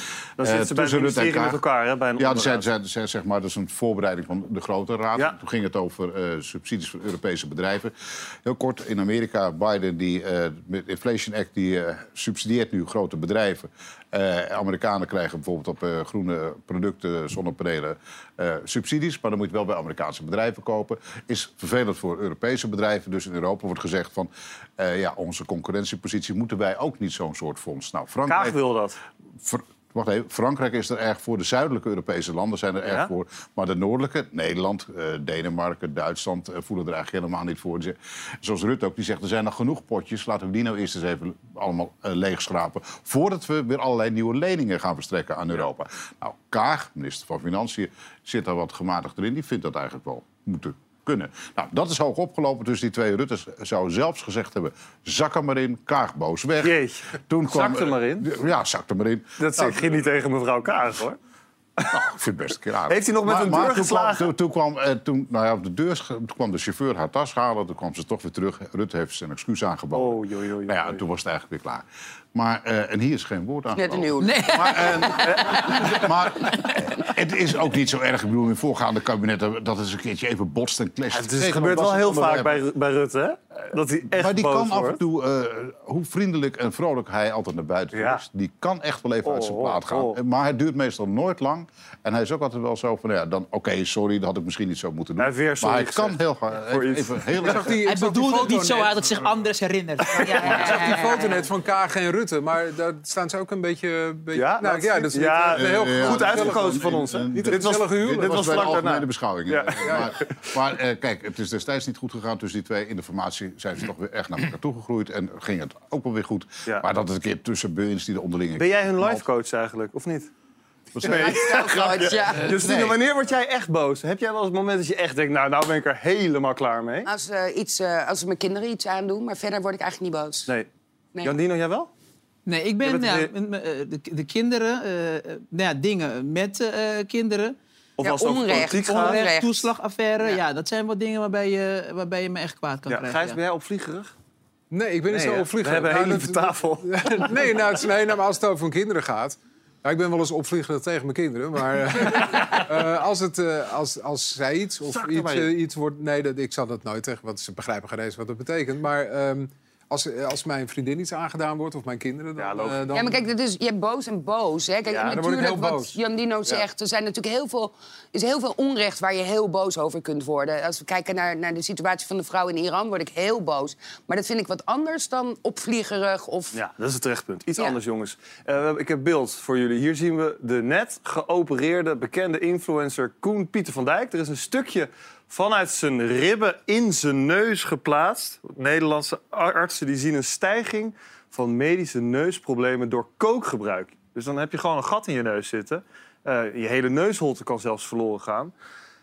Dan Eh, zitten ze bij het met elkaar, hè, bij een Ja, dat zijn, zeg maar, dat is een voorbereiding van de grote raad. Ja. Toen ging het over eh, subsidies voor Europese bedrijven. Heel kort, in Amerika, Biden, die, eh, met de Inflation Act, die subsidieert nu grote bedrijven. Amerikanen krijgen bijvoorbeeld op groene producten, zonnepanelen, subsidies. Maar dan moet je wel bij Amerikaanse bedrijven kopen. Is vervelend voor Europese bedrijven. Dus in Europa wordt gezegd van... ja, onze concurrentiepositie moeten wij ook niet zo'n soort fonds. Nou, Frankrijk... Kaag wil dat. Wacht even, Frankrijk is er erg voor. De zuidelijke Europese landen zijn er Ja? erg voor. Maar de noordelijke, Nederland, eh, Denemarken, Duitsland... eh, voelen er eigenlijk helemaal niet voor. Zeggen- Zoals Rutte ook, die zegt er zijn nog genoeg potjes. Laten we die nou eerst eens even allemaal eh, leegschrapen... voordat we weer allerlei nieuwe leningen gaan verstrekken aan Europa. Nou, Kaag, minister van Financiën, zit daar wat gematigd in. Die vindt dat eigenlijk wel moeten kunnen. Nou, dat is hoog opgelopen tussen die twee Ruttes. Zou zelfs gezegd hebben, zak er maar in, Kaag boos weg. Jeetje. Toen Zak er maar in? Ja, zak er maar in. Dat Nou, zeg je niet tegen mevrouw Kaag, hoor. nou, ik vind het best een keer aardig. Heeft hij nog met Maar- een maar deur toen kwam- geslagen? Toen, toen kwam, eh, toen, nou ja, op de deur toen kwam de chauffeur haar tas halen. Toen kwam ze toch weer terug. Rutte heeft zijn excuus aangeboden. Oh, joh, joh, joh, nou ja, en toen was het eigenlijk weer klaar. Maar, eh, en hier is geen woord aan Net een nieuw. Nee. Maar, eh, maar het is ook niet zo erg. Ik bedoel, in voorgaande kabinetten dat het eens een keertje even botst en clasht. Het, is- gebeurt wel heel vaak bij, bij Rutte, hè? Dat hij echt Maar die boos kan af en toe, eh, hoe vriendelijk en vrolijk hij altijd naar buiten Ja. is... die kan echt wel even uit zijn Oh, plaat gaan. oh. Maar het duurt meestal nooit lang. En hij is ook altijd wel zo van, ja, dan oké, sorry, dat had ik misschien niet zo moeten doen. Hij maar hij kan heel even, heel Ik zag die, ik Hij zag die bedoelde het niet zo uit dat zich anders herinnert. Ja, ja, Ik zag die foto net van Kaag en Rutte, maar daar staan ze ook een beetje... beetje Ja, nou, dat- ja, dat is ja, een heel eh, ja, Goed uitgekozen van ons, Niet dit dit was, dit was de vlak algemene daarna. beschouwing. Ja. Maar, maar eh, kijk, het is destijds niet goed gegaan tussen die twee. In de formatie zijn ze toch weer echt naar elkaar toegegroeid. En ging het ook wel weer goed. Ja. Maar dat het een keer tussen beurt die de onderlinge... Ben jij hun life coach eigenlijk, of niet? Wat zei je? Stelcoach, ja. Nee. wanneer word jij echt boos? Heb jij wel eens het moment dat je echt denkt, nou, nou ben ik er helemaal klaar mee? Als, eh, iets, eh, als mijn kinderen iets aandoen, maar verder word ik eigenlijk niet boos. Nee. Nee. Jandino, jij wel? Nee, ik ben ja, me- eh, de, de kinderen, eh, eh, nou ja, dingen met eh, kinderen. Of Ja, als het over onrecht. politiek gaat? Onrecht. Onrecht, toeslagaffaire. Ja. Ja. dat zijn wat dingen waarbij je, waarbij je me echt kwaad kan Ja, krijgen. Gijs, ja. ben jij opvliegerig? Nee, ik ben niet Nee, zo hè? opvliegend. We hebben een Nou, hele lieve dat- tafel. nee, nou, het is, nee, nou, maar als het over kinderen gaat... Ja, ik ben wel eens opvliegend tegen mijn kinderen, maar eh, eh, als, het, eh, als, als zij iets of iets, iets wordt... Nee, dat, ik zal dat nooit tegen, want ze begrijpen geen eens wat dat betekent. Maar ehm, als, als mijn vriendin iets aangedaan wordt of mijn kinderen... Dan, Ja, eh, dan, Ja, maar kijk, dat is, je hebt boos en boos. Hè? Kijk, Ja, en dan word ik natuurlijk, wat boos. Jandino zegt, er zijn natuurlijk heel veel, is heel veel onrecht waar je heel boos over kunt worden. Als we kijken naar, naar de situatie van de vrouw in Iran, word ik heel boos. Maar dat vind ik wat anders dan opvliegerig of... Ja, dat is het terechtpunt. Iets Ja. anders, jongens. Eh, ik heb beeld voor jullie. Hier zien we de net geopereerde bekende influencer Koen Pieter van Dijk. Er is een stukje vanuit zijn ribben in zijn neus geplaatst. Nederlandse artsen die zien een stijging van medische neusproblemen door kookgebruik. Dus dan heb je gewoon een gat in je neus zitten. Eh, je hele neusholte kan zelfs verloren gaan.